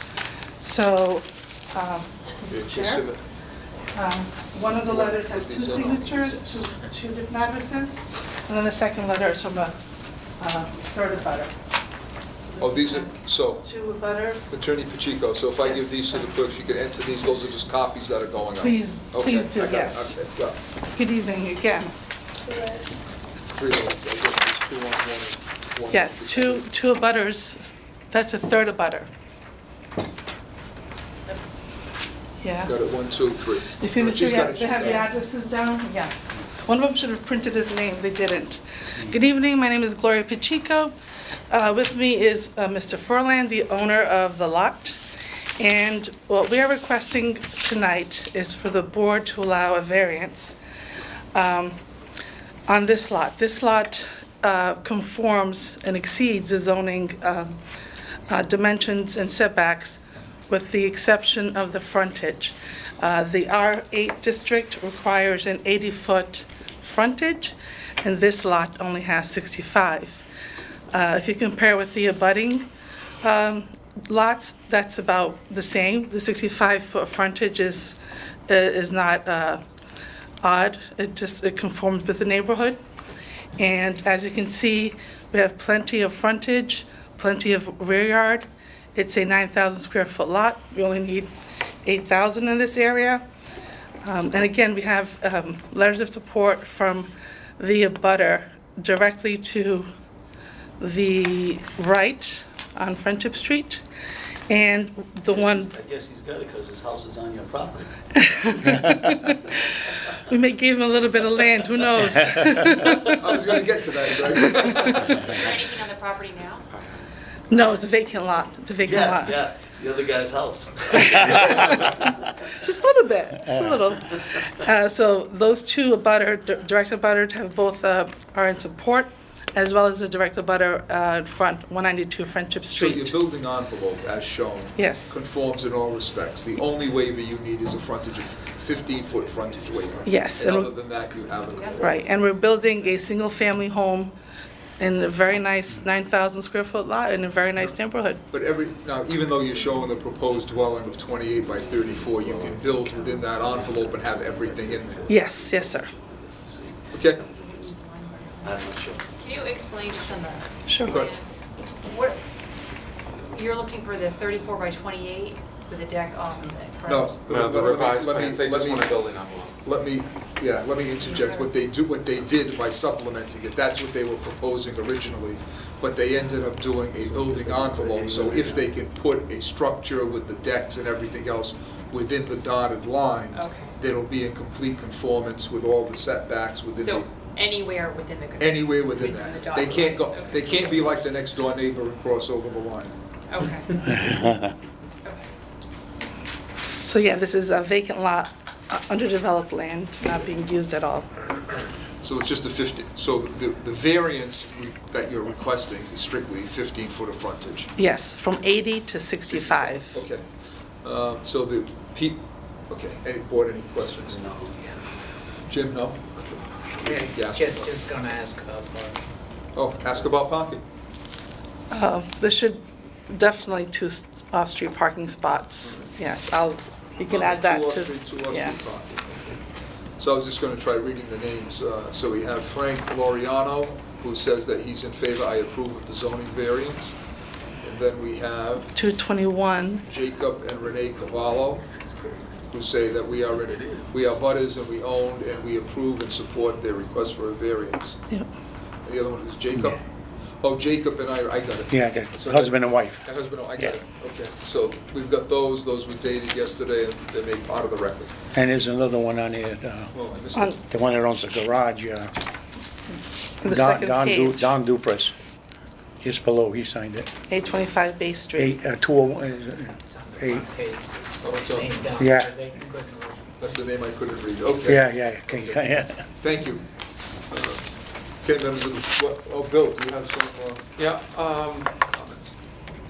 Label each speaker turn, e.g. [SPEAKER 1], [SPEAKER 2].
[SPEAKER 1] So, um, Mr. Chair, um, one of the letters has two signatures, two two different addresses, and then the second letter is from a uh, third abutter.
[SPEAKER 2] Oh, these are, so,
[SPEAKER 1] Two abutters.
[SPEAKER 2] Attorney Pacheco, so if I give these to the clerk, she can enter these, those are just copies that are going out?
[SPEAKER 1] Please-
[SPEAKER 2] Okay,
[SPEAKER 1] please do,
[SPEAKER 2] I got it.
[SPEAKER 1] yes.
[SPEAKER 2] Okay, got it.
[SPEAKER 1] Good evening again.
[SPEAKER 2] Three minutes, I guess there's two on one, one.
[SPEAKER 1] Yes, two, two abutters, that's a third abutter. Yeah.
[SPEAKER 2] Got it, one, two, three.
[SPEAKER 1] You see the two,
[SPEAKER 2] She's got
[SPEAKER 1] yeah,
[SPEAKER 2] it,
[SPEAKER 1] they have
[SPEAKER 2] she's
[SPEAKER 1] the
[SPEAKER 2] got
[SPEAKER 1] addresses
[SPEAKER 2] it.
[SPEAKER 1] down? Yes. One of them should have printed his name, they didn't. Good evening, my name is Gloria Pacheco. Uh, With me is uh, Mr. Furland, the owner of the lot. And what we are requesting tonight is for the board to allow a variance um, on this lot. This lot uh, conforms and exceeds the zoning um, uh, dimensions and setbacks with the exception of the frontage. Uh, The R8 district requires an 80-foot frontage, and this lot only has 65. Uh, If you compare with the abutting um, lots, that's about the same. The 65-foot frontage is is not uh, odd. It just, it conforms with the neighborhood. And as you can see, we have plenty of frontage, plenty of rear yard. It's a 9,000 square foot lot. We only need 8,000 in this area. Um, And again, we have um, letters of support from the abutter directly to the right on Friendship Street. And the
[SPEAKER 3] Guess
[SPEAKER 1] one,
[SPEAKER 3] he's- I guess he's got it because his house is on your property.
[SPEAKER 1] we may give him a little bit of land, who knows?
[SPEAKER 2] I was gonna get to that, Greg.
[SPEAKER 4] Is there anything on the property now?
[SPEAKER 1] No, it's a vacant lot. It's a vacant
[SPEAKER 3] Yeah,
[SPEAKER 1] lot.
[SPEAKER 3] yeah, the other guy's house.
[SPEAKER 1] Just a little bit, just a little. Uh, So those two abutter, di- direct abutter have both, uh, are in support, as well as the direct abutter uh, in front, 192 Friendship
[SPEAKER 2] So your
[SPEAKER 1] Street.
[SPEAKER 2] building envelope, as shown.
[SPEAKER 1] Yes.
[SPEAKER 2] Conforms in all respects. The only waiver you need is a frontage of fifteen-foot frontage waiver.
[SPEAKER 1] Yes,
[SPEAKER 2] And
[SPEAKER 1] and-
[SPEAKER 2] other than that, you have a.
[SPEAKER 1] Right, and we're building a single-family home in a very nice 9,000 square foot lot in a very nice neighborhood.
[SPEAKER 2] But every, now, even though you're showing the proposed dwelling of twenty-eight by thirty-four, you can build within that envelope and have everything in there,
[SPEAKER 1] Yes, yes, sir.
[SPEAKER 2] okay?
[SPEAKER 3] I'm not sure.
[SPEAKER 4] Can you explain just on the
[SPEAKER 1] Sure.
[SPEAKER 2] Go ahead.
[SPEAKER 4] what, you're looking for the 34 by 28 with a deck off of it, correct?
[SPEAKER 2] No.
[SPEAKER 5] No, the
[SPEAKER 2] Let me-
[SPEAKER 5] revised
[SPEAKER 2] let me-
[SPEAKER 5] plans, they
[SPEAKER 2] let
[SPEAKER 5] just
[SPEAKER 2] me-
[SPEAKER 5] want a building envelope.
[SPEAKER 2] Let me, yeah, let me interject, what they do, what they did by supplementing it, that's what they were proposing originally, but they ended up doing a building envelope, so if they can put a structure with the decks and everything else within the dotted lines,
[SPEAKER 4] Okay.
[SPEAKER 2] it'll be in complete conformance with all the setbacks within
[SPEAKER 4] So
[SPEAKER 2] the,
[SPEAKER 4] anywhere within the.
[SPEAKER 2] anywhere within
[SPEAKER 4] within
[SPEAKER 2] that.
[SPEAKER 4] the
[SPEAKER 2] They
[SPEAKER 4] dotted
[SPEAKER 2] can't go,
[SPEAKER 4] lines, okay.
[SPEAKER 2] they can't be like the next door neighbor and cross over the line.
[SPEAKER 4] Okay. Okay.
[SPEAKER 1] So yeah, this is a vacant lot, uh, underdeveloped land, not being used at all.
[SPEAKER 2] So it's just a 50, so the, the variance we- that you're requesting is strictly 15-foot of frontage.
[SPEAKER 1] Yes, from 80 to 65.
[SPEAKER 2] Okay, Um, so the, pe- okay, any board, any questions?
[SPEAKER 6] No,
[SPEAKER 2] Jim, no?
[SPEAKER 6] yeah.
[SPEAKER 2] Yes.
[SPEAKER 6] Just, just gonna ask about parking.
[SPEAKER 2] Oh, ask about parking.
[SPEAKER 1] Uh, There should definitely two s- off-street parking spots. Yes, I'll, you can add that to.
[SPEAKER 2] Two off-street, two off-street
[SPEAKER 1] yeah.
[SPEAKER 2] parking. So I was just gonna try reading the names. Uh, So we have Frank Loriano, who says that he's in favor, I approve of the zoning variance. And then we have
[SPEAKER 1] 221,
[SPEAKER 2] Jacob and Renee Cavallo, who say that we are, in- we are butters and we own and we approve and support their request for a variance.
[SPEAKER 1] yep.
[SPEAKER 2] And the other one was Jacob? Oh, Jacob and I, I got it.
[SPEAKER 7] Yeah, okay.
[SPEAKER 2] So that-
[SPEAKER 7] husband and wife.
[SPEAKER 2] My husband, oh, I got it, okay. So we've got those, those we dated yesterday, and they made part of the record.
[SPEAKER 7] And there's another one on here, uh,
[SPEAKER 2] Well, I missed
[SPEAKER 1] On
[SPEAKER 2] it.
[SPEAKER 7] the one that owns the garage, uh,
[SPEAKER 1] the
[SPEAKER 7] Don-
[SPEAKER 1] second
[SPEAKER 7] Don Du-
[SPEAKER 1] page,
[SPEAKER 7] Don Duprez, just below, he signed it.
[SPEAKER 1] 825 Bay Street.
[SPEAKER 7] Eight, uh, 201, uh, eight,
[SPEAKER 6] Hey,
[SPEAKER 2] Oh, it's on.
[SPEAKER 6] name down
[SPEAKER 7] Yeah.
[SPEAKER 6] there, they couldn't read.
[SPEAKER 2] That's the name I couldn't read, okay.
[SPEAKER 7] yeah, yeah, okay, yeah.
[SPEAKER 2] Thank you. Uh, Okay, members of the, what- oh, Bill, do you have some uh,
[SPEAKER 5] Yeah, um,
[SPEAKER 2] comments?